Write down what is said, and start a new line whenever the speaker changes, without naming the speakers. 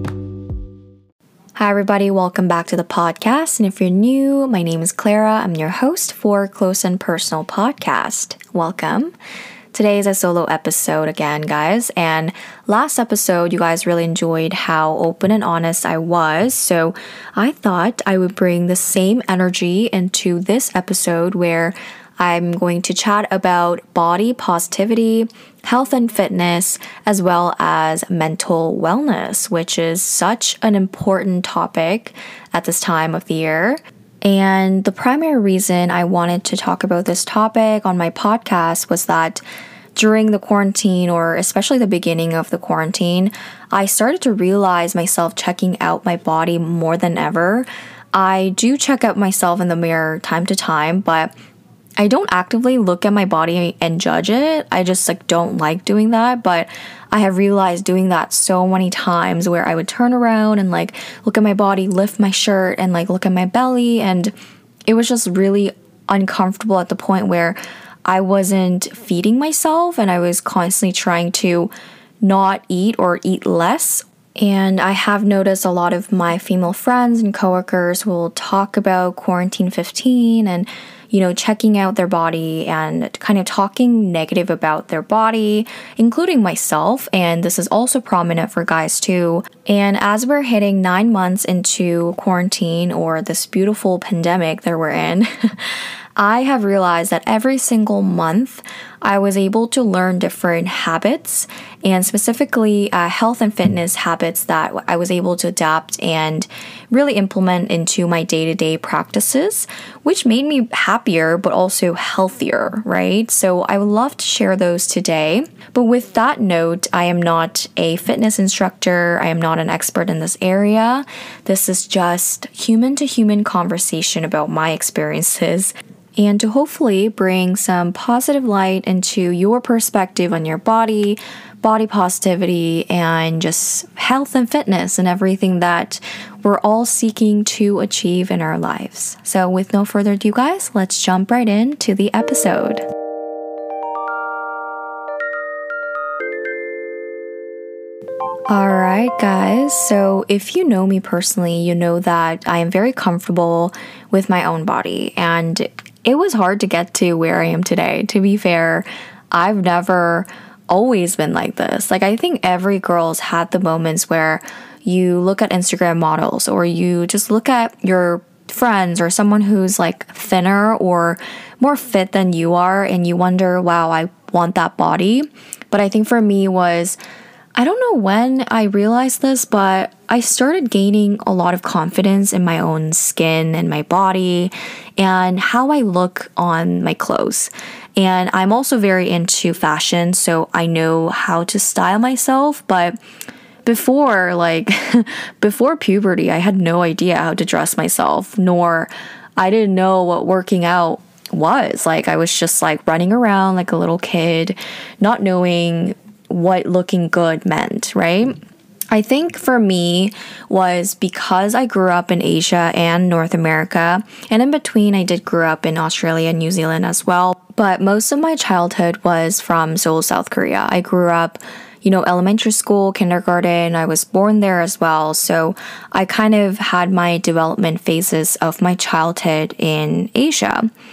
Hi, everybody. Welcome back to the podcast. And if you're new, my name is Clara. I'm your host for Close and Personal Podcast. Welcome. Today is a solo episode again, guys. And last episode, you guys really enjoyed how open and honest I was. So I thought I would bring the same energy into this episode where I'm going to chat about body positivity, health and fitness, as well as mental wellness, which is such an important topic at this time of the year. And the primary reason I wanted to talk about this topic on my podcast was that during the quarantine, or especially the beginning of the quarantine, I started to realize myself checking out my body more than ever. I do check out myself in the mirror time to time, but I don't actively look at my body and judge it. I just like don't like doing that, but I have realized doing that so many times where I would turn around and like look at my body, lift my shirt and like look at my belly and it was just really uncomfortable at the point where I wasn't feeding myself and I was constantly trying to not eat or eat less and I have noticed a lot of my female friends and coworkers will talk about quarantine 15 and you know, checking out their body and kind of talking negative about their body, including myself. And this is also prominent for guys too. And as we're hitting nine months into quarantine or this beautiful pandemic that we're in, I have realized that every single month I was able to learn different habits and specifically uh, health and fitness habits that I was able to adapt and really implement into my day to day practices, which made me happier but also healthier, right? So I would love to share those today. But with that note, I am not a fitness instructor, I am not an expert in this area. This is just human to human conversation about my experiences and to hopefully bring some positive light into your perspective on your body, body positivity, and just health and fitness and everything that we're all seeking to achieve in our lives. So, with no further ado, guys, let's jump right into the episode. All right, guys. So, if you know me personally, you know that I am very comfortable with my own body. And it was hard to get to where I am today. To be fair, I've never always been like this. Like, I think every girl's had the moments where you look at Instagram models or you just look at your friends or someone who's like thinner or more fit than you are and you wonder, wow, I want that body. But I think for me was I don't know when I realized this, but I started gaining a lot of confidence in my own skin and my body and how I look on my clothes. And I'm also very into fashion, so I know how to style myself, but before like before puberty, I had no idea how to dress myself, nor I didn't know what working out was. Like I was just like running around like a little kid, not knowing what looking good meant, right? I think for me was because I grew up in Asia and North America, and in between I did grow up in Australia and New Zealand as well. But most of my childhood was from Seoul, South Korea. I grew up, you know, elementary school, kindergarten. I was born there as well. So I kind of had my development phases of my childhood in Asia.